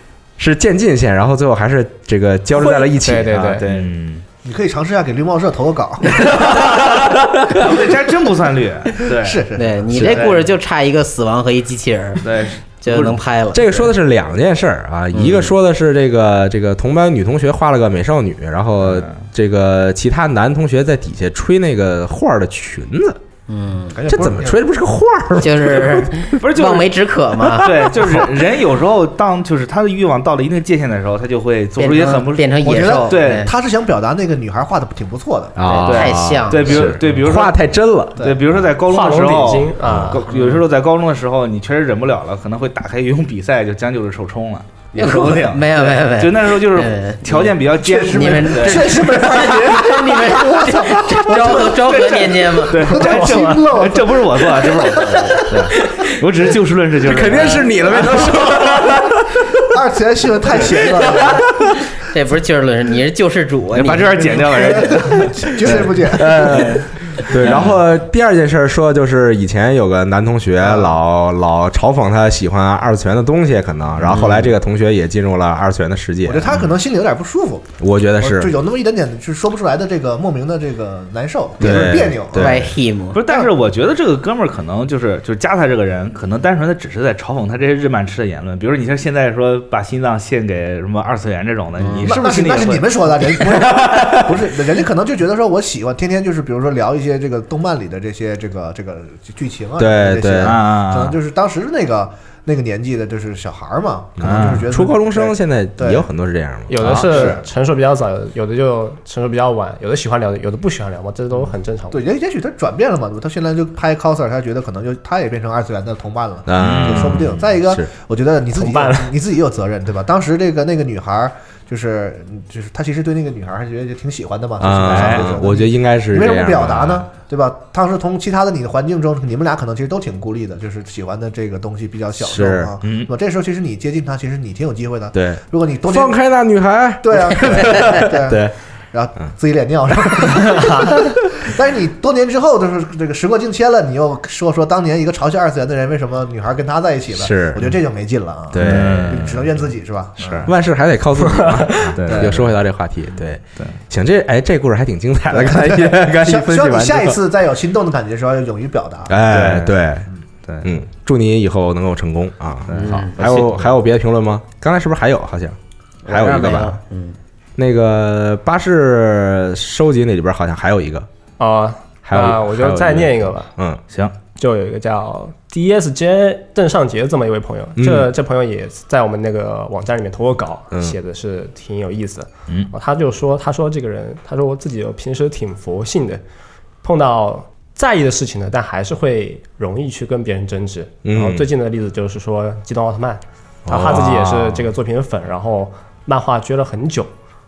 是渐进线，然后最后还是这个交织在了一起。对对啊对对，嗯，你可以尝试一下给绿帽社投个稿，哦这还真不算绿， 对，是嗯是，对你这故事就差一个死亡和一机器人儿对，就能拍了。这个说的是两件事儿啊，一个说的是这个这个同班女同学画了个美少女，然后嗯这个其他男同学在底下吹那个画儿的裙子，嗯，感觉这不是怎么吹？这不是个画儿吗？就是 不是就望是梅止渴 嘛，对，就是 人人有时候当就是他的欲望到了一定界限的时候，他就会做变出一些很不成变成我野觉得兽，对他是想表达那个女孩画的挺不错的，啊对太像了对，比如是对，比如画说得太真了，对，比如说在高中画的时龙点候睛。啊，高有时候在高中的时候，你确实忍不了了，可能会打开游泳比赛，就将就着手冲了，也说不定。 没有没有没有就， 那时候就是对条件比较艰你们对确实没法 你们昭和昭和年间嘛，对， 这这这不是我做，的，这不是我做的，对，我只是就事论事，就是肯定是你了呗，都 说二次元新闻太邪 恶了，这不是就事论事，你是救世主啊！你哎把这段剪 掉了，人绝对不解。哎对。然后第二件事儿说的就是以前有个男同学老老嘲讽他喜欢二次元的东西，可能，然后后来这个同学也进入了二次元的世界我觉得，他可能心里有点不舒服，我觉得。我就是有那么一点点就是说不出来的这个莫名的这个难受，也对是别扭。对 by him，不是，但是我觉得这个哥们儿可能就是就是加他这个人，可能单纯的只是在嘲讽他这些日漫痴的言论，比如说你像现在说把心脏献给什么二次元这种的，你那是不嗯那是心里那也是你会？们说的，人不是不是人家可能就觉得说我喜欢天天就是比如说聊一些这个动漫里的这些这个这个剧情啊，对这些对啊啊啊可能就是当时那个那个年纪的就是小孩儿嘛，可能就是觉得嗯初高中生对现在对也有很多是这样嘛，有的啊是是成熟比较早，有的就成熟比较晚，有的喜欢聊，有的不喜欢聊嘛，这都很正常。对，也也许他转变了嘛，他现在就拍 coser，他觉得可能就他也变成二次元的同伴了，啊也说不定。再一个是，我觉得你自己同伴有了你自己有责任，对吧？当时这个那个女孩儿，就是就是他其实对那个女孩儿还觉得就挺喜欢的嘛，就喜欢上啊这种，我觉得应该是你为什这么样啊不表达呢吧？？对吧？当时从其他的你的环境中，你们俩可能其实都挺孤立的，就是喜欢的这个东西比较小众是啊。嗯那么这时候其实你接近他，其实你挺有机会的。对，如果你多放年开那女孩，对啊，对对，嗯然后自己脸尿上。 但是你多年之后，就是这个时过境迁了，你又说说当年一个嘲笑二次元的人，为什么女孩跟他在一起了？是我觉得这就没劲了啊。对嗯只能怨自己是吧？是万事还得靠自己嘛。对又说回到这话题，对对，行，这哎这故事还挺精彩的，刚才一 刚才希一望分析希望你完下一之后，次再有心动的感觉的时候，要勇于表达。哎对对，对，嗯，祝你以后能够成功啊！对好，还有还有别的评论吗？刚才是不是还有？好像还有一个没吧了。，嗯，那个巴士收集那里边好像还有一个，啊，还有那我就再念一个吧。嗯 行，就有一个叫 DSJ 邓尚杰这么一位朋友，嗯这这朋友也在我们那个网站里面投过稿，嗯写的是挺有意思的。嗯啊，他就说，他说这个人，他说我自己平时挺佛性的，碰到在意的事情呢，但还是会容易去跟别人争执。嗯然后最近的例子就是说《机动奥特曼》，然后他自己也是这个作品粉，然后漫画追了很久，